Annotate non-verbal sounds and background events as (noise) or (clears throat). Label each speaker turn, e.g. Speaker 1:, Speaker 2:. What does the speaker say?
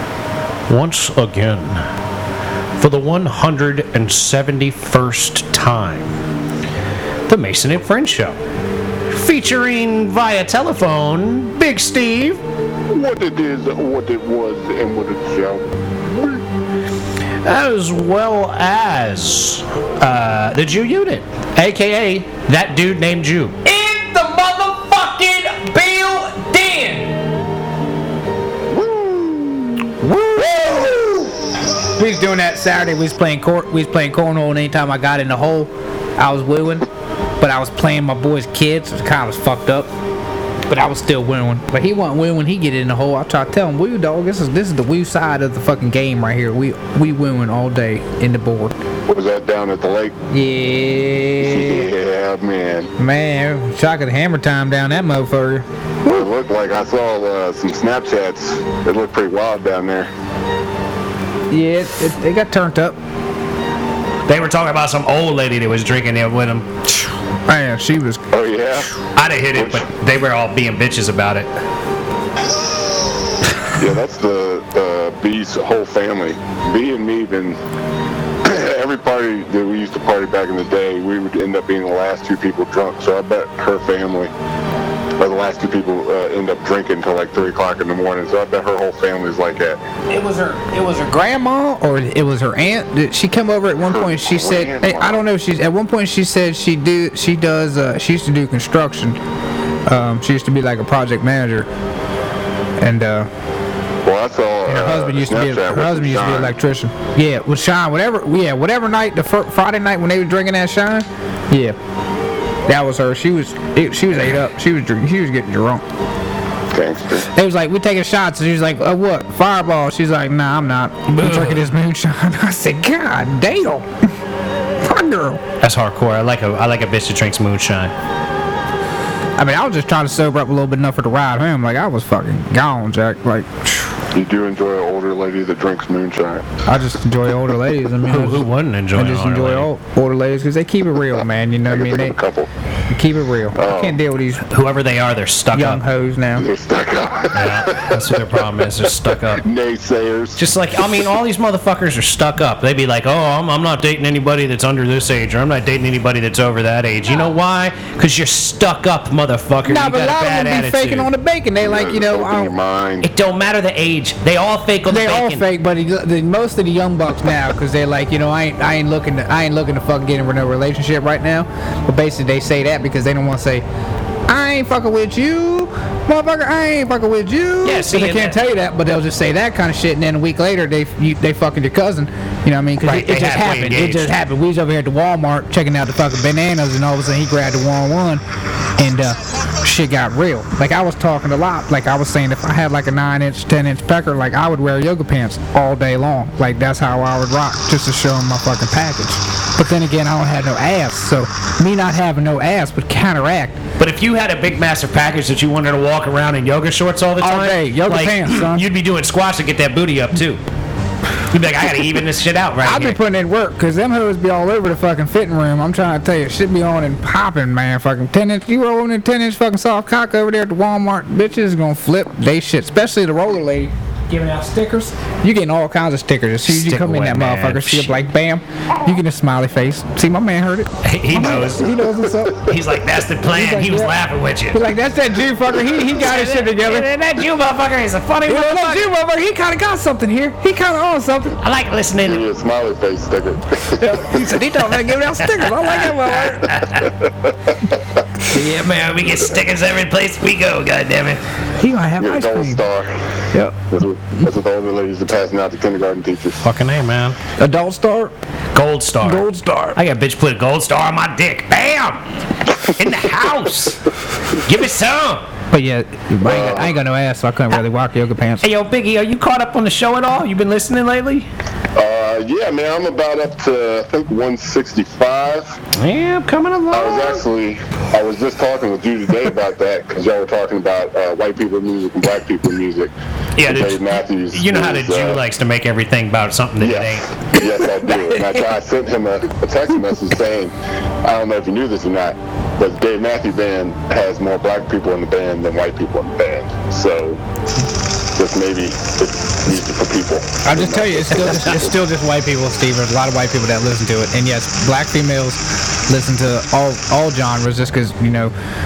Speaker 1: once again, for the 171st time, the Mason and Friend Show, featuring via telephone Big Steve,
Speaker 2: what it is, what it was, and what it shall be.
Speaker 1: as well as uh, the Jew Unit, aka that dude named Jew.
Speaker 3: in the motherfucking building. We was doing that Saturday. We was playing court. We was playing cornhole, and anytime I got in the hole, I was wooing. But I was playing my boy's kids, which kind of was fucked up. But I was still wooing. But he wasn't wooing when he get in the hole. I try to tell him, "Woo, dog. This is this is the woo side of the fucking game right here. We we wooing all day in the board.
Speaker 2: What was that down at the lake?
Speaker 3: Yeah,
Speaker 2: Yeah, man.
Speaker 3: man. Shotgun hammer time down that motherfucker.
Speaker 2: It looked like I saw uh, some Snapchats. It looked pretty wild down there.
Speaker 3: Yeah, it, it, it got turned up.
Speaker 1: They were talking about some old lady that was drinking it with them.
Speaker 3: Man, she was.
Speaker 2: Oh, yeah?
Speaker 1: I'd have hit it, but they were all being bitches about it.
Speaker 2: Yeah, that's the uh, B's whole family. B and me been (clears throat) every party that we used to party back in the day, we would end up being the last two people drunk. So I bet her family are the last two people uh, end up drinking till like three o'clock in the morning. So I bet her whole family's like that.
Speaker 3: It was her. It was her grandma, or it was her aunt. Did She come over at one
Speaker 2: Her
Speaker 3: point. She said, hey,
Speaker 2: grandma.
Speaker 3: "I don't know." if She's at one point. She said she do. She does. Uh, she used to do construction. Um, she used to be like a project manager, and uh,
Speaker 2: Well, I saw.
Speaker 3: her
Speaker 2: uh,
Speaker 3: husband used to be. A,
Speaker 2: Snapchat
Speaker 3: her
Speaker 2: with
Speaker 3: husband used to be an
Speaker 2: Sean.
Speaker 3: electrician. Yeah, with Shine. Whatever. Yeah, whatever night the fir- Friday night when they were drinking that Shine. Yeah, that was her. She was. It, she was ate up. She was. dr- She was getting drunk.
Speaker 2: gangster.
Speaker 3: They was like, we're taking shots. And she was like, uh, what? Fireball. She's like, nah, I'm not. I'm drinking this moonshine. (laughs) I said, God damn. (laughs) My girl.
Speaker 1: That's hardcore. I like a I like a bitch that drinks moonshine.
Speaker 3: I mean, I was just trying to sober up a little bit enough for the ride home. Like, I was fucking gone, Jack. Like, (sighs)
Speaker 2: You do enjoy an older lady that drinks moonshine.
Speaker 3: I just enjoy older ladies. I mean,
Speaker 1: Who,
Speaker 3: I
Speaker 1: who
Speaker 3: just,
Speaker 1: wouldn't enjoy
Speaker 3: I
Speaker 1: an
Speaker 3: just
Speaker 1: older
Speaker 3: enjoy
Speaker 1: lady?
Speaker 3: old, older ladies because they keep it real, man. You know
Speaker 2: I
Speaker 3: what I
Speaker 2: can
Speaker 3: mean?
Speaker 2: think
Speaker 3: They
Speaker 2: of a couple.
Speaker 3: keep it real. I can't deal with these
Speaker 1: Whoever they are, they're stuck
Speaker 3: young
Speaker 1: up.
Speaker 3: hoes now.
Speaker 2: They're stuck up.
Speaker 1: Yeah, that's what their problem is. They're stuck up.
Speaker 2: (laughs) Naysayers.
Speaker 1: Just like I mean, all these motherfuckers are stuck up. They be like, "Oh, I'm, I'm not dating anybody that's under this age, or I'm not dating anybody that's over that age." You know why? Because you're stuck up, motherfucker.
Speaker 3: Nah,
Speaker 1: you
Speaker 3: but a
Speaker 1: got
Speaker 3: lot
Speaker 1: a
Speaker 3: of
Speaker 1: bad
Speaker 3: them be
Speaker 1: attitude.
Speaker 3: faking on the bacon. They like, you know,
Speaker 2: open
Speaker 3: I
Speaker 2: your
Speaker 3: don't, (laughs)
Speaker 2: mind.
Speaker 1: it don't matter the age. They all fake on
Speaker 3: They
Speaker 1: the
Speaker 3: all
Speaker 1: bacon.
Speaker 3: fake, but the, the, most of the young bucks now, because they're like, you know, I ain't, I ain't looking, to, I ain't looking to fuck get into no relationship right now. But basically, they say that because they don't want to say, I ain't fucking with you, motherfucker. I ain't fucking with you.
Speaker 1: Yeah,
Speaker 3: So
Speaker 1: see,
Speaker 3: they
Speaker 1: and
Speaker 3: can't
Speaker 1: that-
Speaker 3: tell you that, but they'll just say that kind of shit, and then a week later, they you, they fucking your cousin. You know what I mean? 'Cause
Speaker 1: Right,
Speaker 3: it,
Speaker 1: they
Speaker 3: it just
Speaker 1: halfway
Speaker 3: happened.
Speaker 1: engaged.
Speaker 3: It just happened. We was over here at the Walmart checking out the fucking bananas, and all of a sudden he grabbed the one one, and uh, shit got real. Like I was talking a lot. Like I was saying, if I had like a nine inch, ten inch pecker, like I would wear yoga pants all day long. Like that's how I would rock, just to show him my fucking package. But then again, I don't have no ass, so me not having no ass would counteract
Speaker 1: But if you had a big massive package that you wanted to walk around in yoga shorts all the
Speaker 3: All
Speaker 1: time,
Speaker 3: day, yoga pants, son.
Speaker 1: you'd be doing squats to get that booty up too. You'd be like, I gotta even this shit out right
Speaker 3: I've
Speaker 1: here.
Speaker 3: been putting in work because them hoes be all over the fucking fitting room. I'm trying to tell you, shit be on and popping, man. Fucking 10 inch, you rolling in 10 inch fucking soft cock over there at the Walmart. Bitches gonna flip they shit, especially the roller lady. Giving out stickers. You getting all kinds of stickers. As soon as you
Speaker 1: Stick
Speaker 3: come in
Speaker 1: away,
Speaker 3: that
Speaker 1: man.
Speaker 3: motherfucker, she'll be like, bam. You get a smiley face. See, my man heard it.
Speaker 1: (laughs) he knows.
Speaker 3: He knows what's up.
Speaker 1: He's like, that's the plan.
Speaker 3: like,
Speaker 1: he was
Speaker 3: yeah.
Speaker 1: laughing with you.
Speaker 3: He's like, that's that Jew fucker. He, he got his shit together.
Speaker 1: Yeah, that Jew motherfucker is a funny
Speaker 3: You know, that
Speaker 1: motherfucker.
Speaker 3: Jew motherfucker, he kind of got something here. He kind of on something.
Speaker 1: I like
Speaker 2: Give
Speaker 1: listening.
Speaker 2: me a smiley face sticker.
Speaker 3: He said, he don't know giving out stickers. I like that motherfucker.
Speaker 1: Yeah, man, we get stickers every place we go. God damn it.
Speaker 3: He gonna
Speaker 2: (laughs)
Speaker 3: have
Speaker 2: You're a
Speaker 3: ice
Speaker 2: gold
Speaker 3: cream.
Speaker 2: star.
Speaker 3: Yep.
Speaker 2: That's what, that's what the older ladies are passing out to kindergarten teachers.
Speaker 1: Fucking a man.
Speaker 3: Adult star,
Speaker 1: Gold star.
Speaker 3: gold star.
Speaker 1: I got a bitch put a gold star on my dick. Bam. In the house. Give me some.
Speaker 3: But yeah, I ain't, got, I ain't got no ass, so I couldn't really rock yoga pants.
Speaker 1: Hey, yo, Biggie, are you caught up on the show at all? You been listening lately?
Speaker 2: Uh, yeah, man, I'm about up to, I think, 165.
Speaker 1: Yeah, I'm coming along.
Speaker 2: I was actually, I was just talking with you today about that because y'all were talking about uh, white people music and black people music.
Speaker 1: Yeah,
Speaker 2: And
Speaker 1: the-
Speaker 2: Dave Matthews.
Speaker 1: you know how the
Speaker 2: was,
Speaker 1: Jew
Speaker 2: uh,
Speaker 1: likes to make everything about something that it ain't.
Speaker 2: Yes, (laughs) yes, I do. And I, I sent him a, a text message saying, I don't know if you knew this or not, but Dave Matthews Band has more black people in the band than white people in the band. So just maybe it needs it for people.
Speaker 3: I'll just tell you, it's still just, it's still just white people, Steve. There's a lot of white people that listen to it, and yes, black females listen to all all genres just because you know.